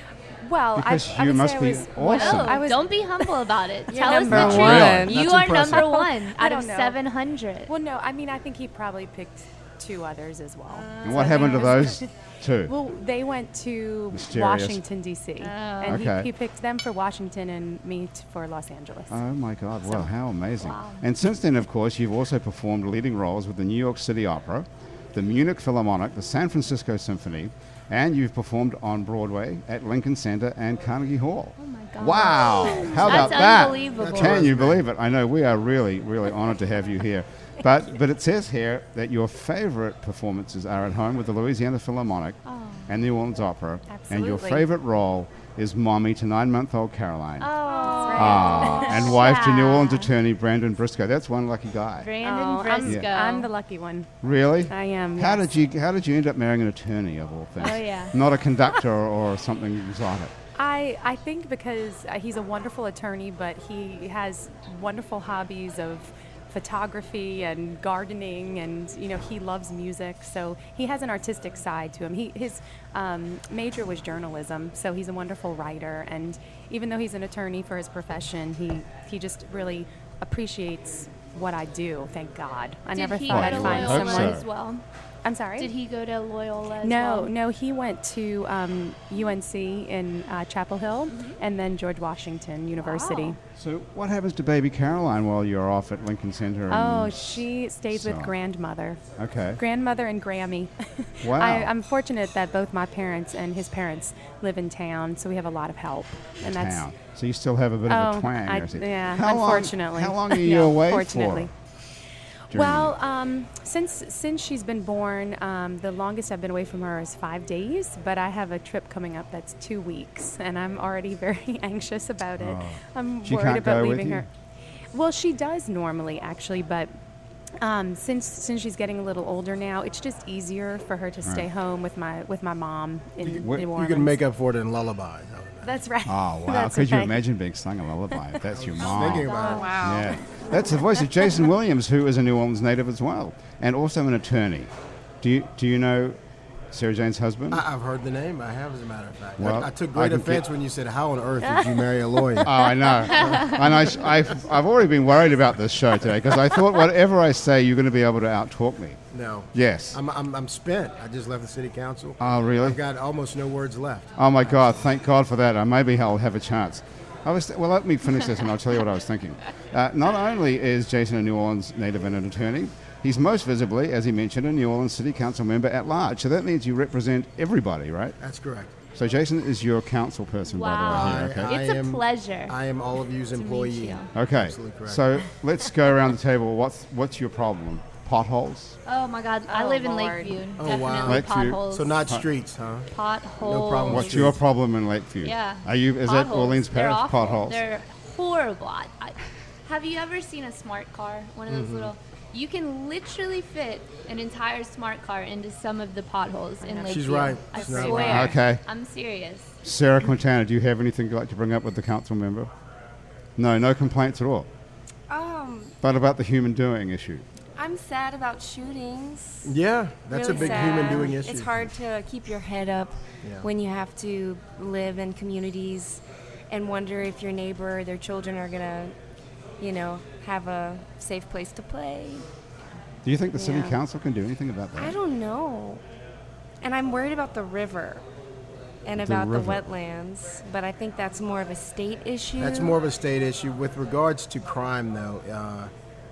Well, Because I, I you would must say I be was awesome. No, I was, don't be humble about it. Tell us number the truth. one. You That's are impressive. number one I out of don't know. 700. Well, no, I mean I think he probably picked two others as well. And what happened to those two? Well, they went to Mysterious. Washington D.C. and Okay. he, he picked them for Washington and me t- for Los Angeles. Oh my God, wow, how amazing. And since then, of course, you've also performed leading roles with the New York City Opera, the Munich Philharmonic, the San Francisco Symphony, and you've performed on Broadway at Lincoln Center and Carnegie Hall. Oh my God. Wow, how That's about that? unbelievable. That's Can you amazing. believe it? I know we are really, really honored to have you here. But, but it says here that your favorite performances are at home with the Louisiana Philharmonic Oh. and the New Orleans Opera. And your Absolutely. favorite role is Mommy to Nine Month Old Caroline. Oh, Ah, and wife to New Orleans attorney Brandon Briscoe. That's one lucky guy. Brandon Oh, I'm, Briscoe. I'm the lucky one. Really? I am, How yes. did you How did you end up marrying an attorney of all things? Oh, yeah. Not a conductor or something exotic. I, I think because uh, he's a wonderful attorney, but he has wonderful hobbies of photography and gardening, and you know he loves music, so he has an artistic side to him. He his um, major was journalism, so he's a wonderful writer, and even though he's an attorney for his profession, he he just really appreciates what I do. Thank God, I Did never he thought go I'd to find Hope Loyola so. someone. as well? I'm sorry. Did he go to Loyola? As No, well? no, he went to um, UNC in uh, Chapel Hill and then George Washington University. Mm-hmm. Wow. So, what happens to baby Caroline while you're off at Lincoln Center? Oh, and- she stays Mm. So- with grandmother. Okay. Grandmother and Grammy. Wow. I, I'm fortunate that both my parents and his parents live in town, so we have a lot of help. And that's town. So you still have a bit of a Oh, twang. I- I see. yeah, How long- unfortunately. how long are No, you away fortunately. for? Well, um, since since she's been born, um, the longest I've been away from her is five days. But I have a trip coming up that's two weeks, and I'm already very anxious about it. Oh. I'm She worried can't about go with leaving you? her. Well, she does normally, actually, but um, since since she's getting a little older now, it's just easier for her to stay Right. home with my with my mom in You- what- New you Orleans. You can make up for it in lullaby. I would imagine. That's right. Oh wow! That's Could you right. imagine being sung a lullaby? if That's your mom. Thinking Oh, about it. Wow. Yeah. That's the voice of Jason Williams, who is a New Orleans native as well, and also an attorney. Do you, do you know Sarah Jane's husband? I, I've heard the name. I have, as a matter of fact. I- Well, I, took I great can offense get- when you said, "How on earth did you marry a lawyer?" Oh, I know. and I, have I've already been worried about this show today because I thought whatever I say, you're going to be able to outtalk me. no. Yes. I'm, I'm, I'm spent. I just left the city council. Oh, really? I've got almost no words left. Oh my God! Thank God for that. I maybe I'll have a chance. I was well. Let me finish this, and I'll tell you what I was thinking. Uh, not only is Jason a New Orleans native and an attorney, he's most visibly, as he mentioned, a New Orleans City Council member at large. So that means you represent everybody, right? That's correct. So Jason is your council person, by Wow. the way. Here, I- okay. I It's a am- pleasure. I am all of you's meet employee. you. Okay. Absolutely correct. So let's go around the table. What's what's your problem? Potholes. Oh my God! I Oh, live in Lord. Lakeview. Oh, Definitely wow. Lakeview. potholes. so not streets, huh? potholes. problem. What's Sure. your problem in Lakeview? Yeah. Are you is that Potholes. Orleans They're Parish awful. potholes? They're horrible. I, I- have you ever seen a smart car? One of Mm-hmm. those little. You can literally fit an entire smart car into some of the potholes in Lakeview. She's right. I She's not swear. lying. Okay. I'm serious. Sarah Quintana, do you have anything you'd like to bring up with the council member? No, no complaints at all. Um, But about the human doing issue. I'm sad about shootings. Yeah, that's Really a big sad. human doing issue. It's hard to keep your head up Yeah. when you have to live in communities and wonder if your neighbor or their children are gonna, you know, have a safe place to play. Do you think the city Yeah. council can do anything about that? I don't know. And I'm worried about the river and The about river. the wetlands, but I think that's more of a state issue. That's more of a state issue. With regards to crime, though, uh,